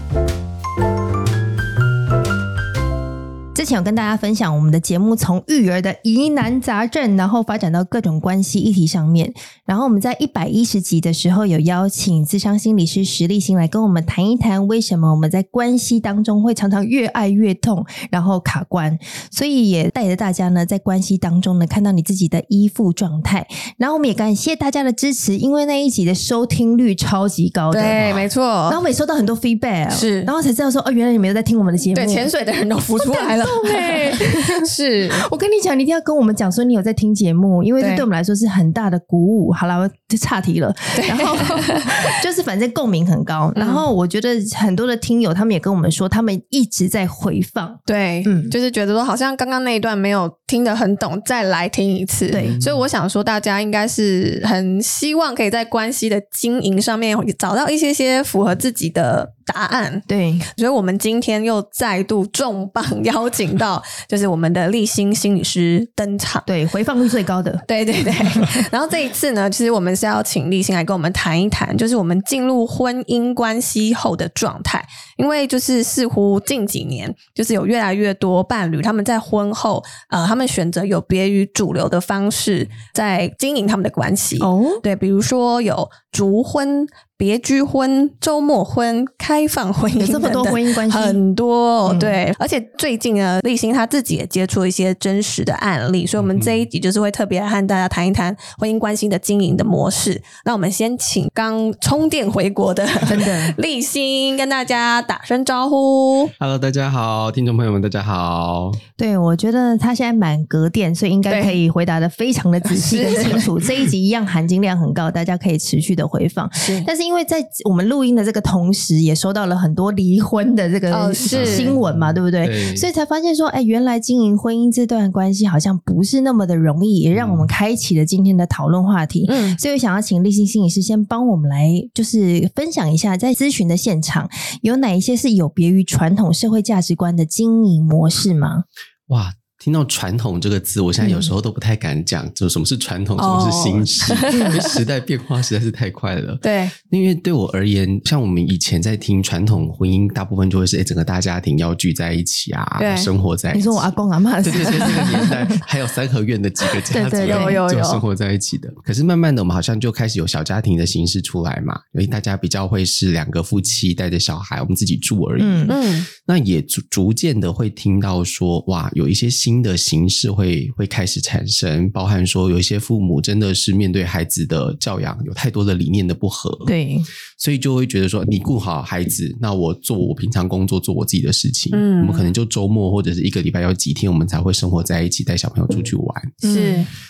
之前有跟大家分享我们的节目从育儿的疑难杂症，然后发展到各种关系议题上面。然后我们在一百一十集的时候有邀请智商心理师石立新来跟我们谈一谈，为什么我们在关系当中会常常越爱越痛，然后卡关。所以也带着大家呢，在关系当中呢，看到你自己的依附状态。然后我们也感谢大家的支持，因为那一集的收听率超级高的，对，没然错后，我们也收到很多 feedback，哦是然后才知道说哦，原来你们有在听我们的节目。对，潜水的人都浮出来了，欸 是，我跟你讲，你一定要跟我们讲说你有在听节目，因为这对对我们来说是很大的鼓舞。好了，我就岔题了。然后 就是反正共鸣很高，嗯然后我觉得很多的听友他们也跟我们说，他们一直在回放。对，嗯就是觉得说好像刚刚那一段没有听得很懂，再来听一次。对所以我想说，大家应该是很希望可以在关系的经营上面找到一些些符合自己的答案。对，所以我们今天又再度重磅邀请到，就是我们的立新心理师登场。对，回放率最高的。对对 对，然后这一次呢，其实我们是要请立新来跟我们谈一谈，就是我们进入婚姻关系后的状态，因为就是似乎近几年，就是有越来越多伴侣他们在婚后，呃，他们选择有别于主流的方式在经营他们的关系。哦，对，比如说有逐婚、别居婚、周末婚、开放婚姻有这么多等等婚姻关系很多、嗯对。而且最近呢，立新他自己也接触一些真实的案例，所以我们这一集就是会特别和大家谈一谈婚姻关系的经营的模式。那我们先请刚充电回国的真的。 立新跟大家打声招呼。 Hello，大家好，听众朋友们，大家好。对，我觉得他现在满格电，所以应该对可以回答的非常的仔细 是跟清楚。这一集一样含金量很高，大家可以持续的回放。是但是因为在我们录音的这个同时，也收到了很多离婚的这哦个是新闻嘛，对不对？对所以才发现说，哎，原来经营婚姻这段关系好像不是那么的容易，也让我嗯们开启了今天的讨论话题。嗯，所以我想要请立新心理师先帮我们来，就是分享一下在咨询的现场有哪一些是有别于传统社会价值观的经营模式吗？哇，听到“传统”这个字，我现在有嗯时候都不太敢讲，就什么是传哦统，什么是新式， 因为时代变化实在是太快了。对，因为对我而言，像我们以前在听传统婚姻，大部分就会是诶哎整个大家庭要聚在一起对啊，生活在一起。你说我阿公阿妈对对对，那个年代 还有三合院的几个家族对对有有就有生活在一起的。可是慢慢的，我们好像就开始有小家庭的形式出来嘛，因为大家比较会是两个夫妻带着小孩，我们自己住而已。嗯嗯，那也逐逐渐的会听到说，哇，有一些新的形式会会开始产生，包含说有一些父母真的是面对孩子的教养有太多的理念的不合，，对，所以就会觉得说，你顾好孩子，那我做我平常工作，做我自己的事情，嗯我们可能就周末或者是一个礼拜要几天，我们才会生活在一起，带小朋友出去玩。是嗯，